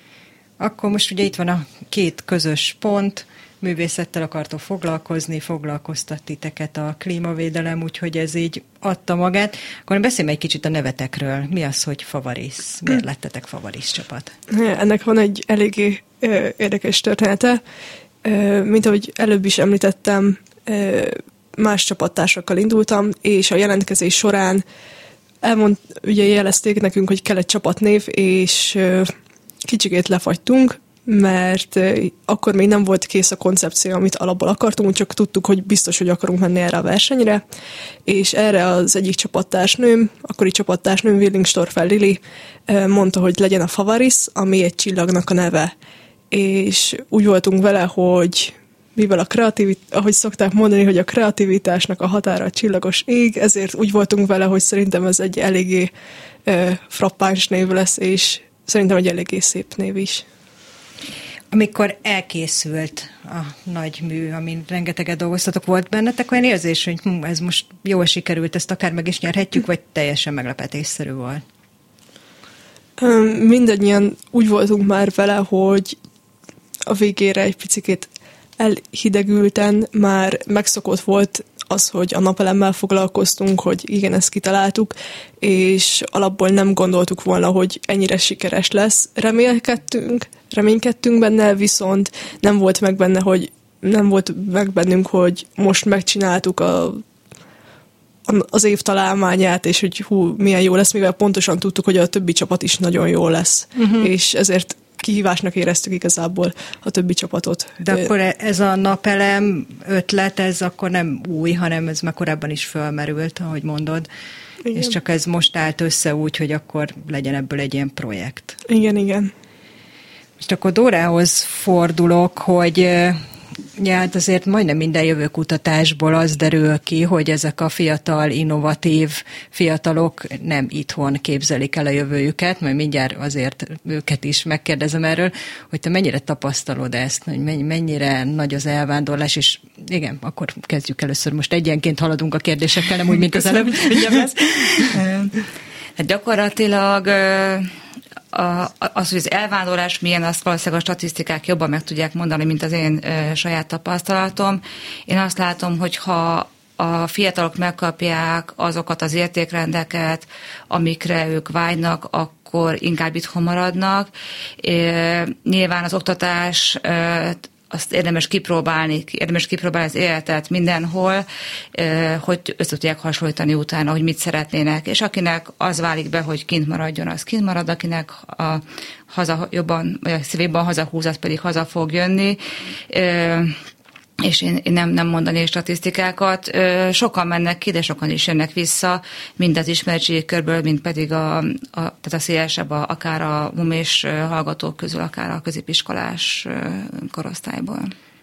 Akkor most ugye itt van a két közös pont, művészettel akartok foglalkozni, foglalkoztat titeket a klímavédelem, úgyhogy ez így adta magát. Akkor beszéljünk egy kicsit a nevetekről. Mi az, hogy Favarisz? Miért lettetek Favarisz csapat? Ennek van egy eléggé érdekes története. Mint ahogy előbb is említettem, más csapattársakkal indultam, és a jelentkezés során elmond, ugye jelezték nekünk, hogy kell egy csapatnév, és kicsikét lefagytunk, mert akkor még nem volt kész a koncepció, amit alapból akartunk, csak tudtuk, hogy biztos, hogy akarunk menni erre a versenyre, és erre az egyik csapattársnőm, akkori csapattársnőm Willingstorfer Lili mondta, hogy legyen a Favaris, ami egy csillagnak a neve. És úgy voltunk vele, hogy mivel a kreativitás, ahogy szokták mondani, hogy a kreativitásnak a határa a csillagos ég, ezért úgy voltunk vele, hogy szerintem ez egy eléggé frappáns név lesz, és szerintem egy eléggé szép név is. Amikor elkészült a nagy mű, amin rengeteget dolgoztatok, volt bennetek olyan érzés, hogy hm, ez most jól sikerült, ezt akár meg is nyerhetjük, vagy teljesen meglepetésszerű volt? Mindannyian úgy voltunk már vele, hogy a végére egy picit elhidegülten már megszokott volt az, hogy a napelemmel foglalkoztunk, hogy igen, ezt kitaláltuk, és alapból nem gondoltuk volna, hogy ennyire sikeres lesz. Remélkedtünk, reménykedtünk benne, viszont nem volt meg benne, hogy nem volt meg bennünk, hogy most megcsináltuk a az év találmányát, és hogy hú, milyen jó lesz, mivel pontosan tudtuk, hogy a többi csapat is nagyon jó lesz. Uh-huh. És ezért kihívásnak éreztük igazából a többi csapatot. De akkor e- ez a napelem ötlet, ez akkor nem új, hanem ez már korábban is fölmerült, ahogy mondod. Igen. És csak ez most állt össze úgy, hogy akkor legyen ebből egy ilyen projekt. Igen, igen. Most akkor Dórához fordulok, hogy Ja, hát azért majdnem minden jövőkutatásból az derül ki, hogy ezek a fiatal, innovatív fiatalok nem itthon képzelik el a jövőjüket, majd mindjárt azért őket is megkérdezem erről, hogy te mennyire tapasztalod ezt, hogy menny- mennyire nagy az elvándorlás, és igen, akkor kezdjük először. Most egyenként haladunk a kérdésekkel, nem úgy, mint az előbb. Hát gyakorlatilag a, az, hogy az elvándorlás milyen, azt valószínűleg a statisztikák jobban meg tudják mondani, mint az én ö, saját tapasztalatom. Én azt látom, hogy ha a fiatalok megkapják azokat az értékrendeket, amikre ők vágynak, akkor inkább itthon maradnak. É, nyilván az oktatás azt érdemes kipróbálni, érdemes kipróbálni az életet mindenhol, hogy össze tudják hasonlítani utána, hogy mit szeretnének. És akinek az válik be, hogy kint maradjon, az kint marad, akinek a haza jobban, vagy a szívében hazahúz, az pedig haza fog jönni. És én, én nem, nem mondanék statisztikákat. Sokan mennek ki, de sokan is jönnek vissza, mind az ismertségi körből, mind pedig a, a, tehát a szélesebb, a, akár a mumés hallgatók közül, akár a középiskolás korosztályból.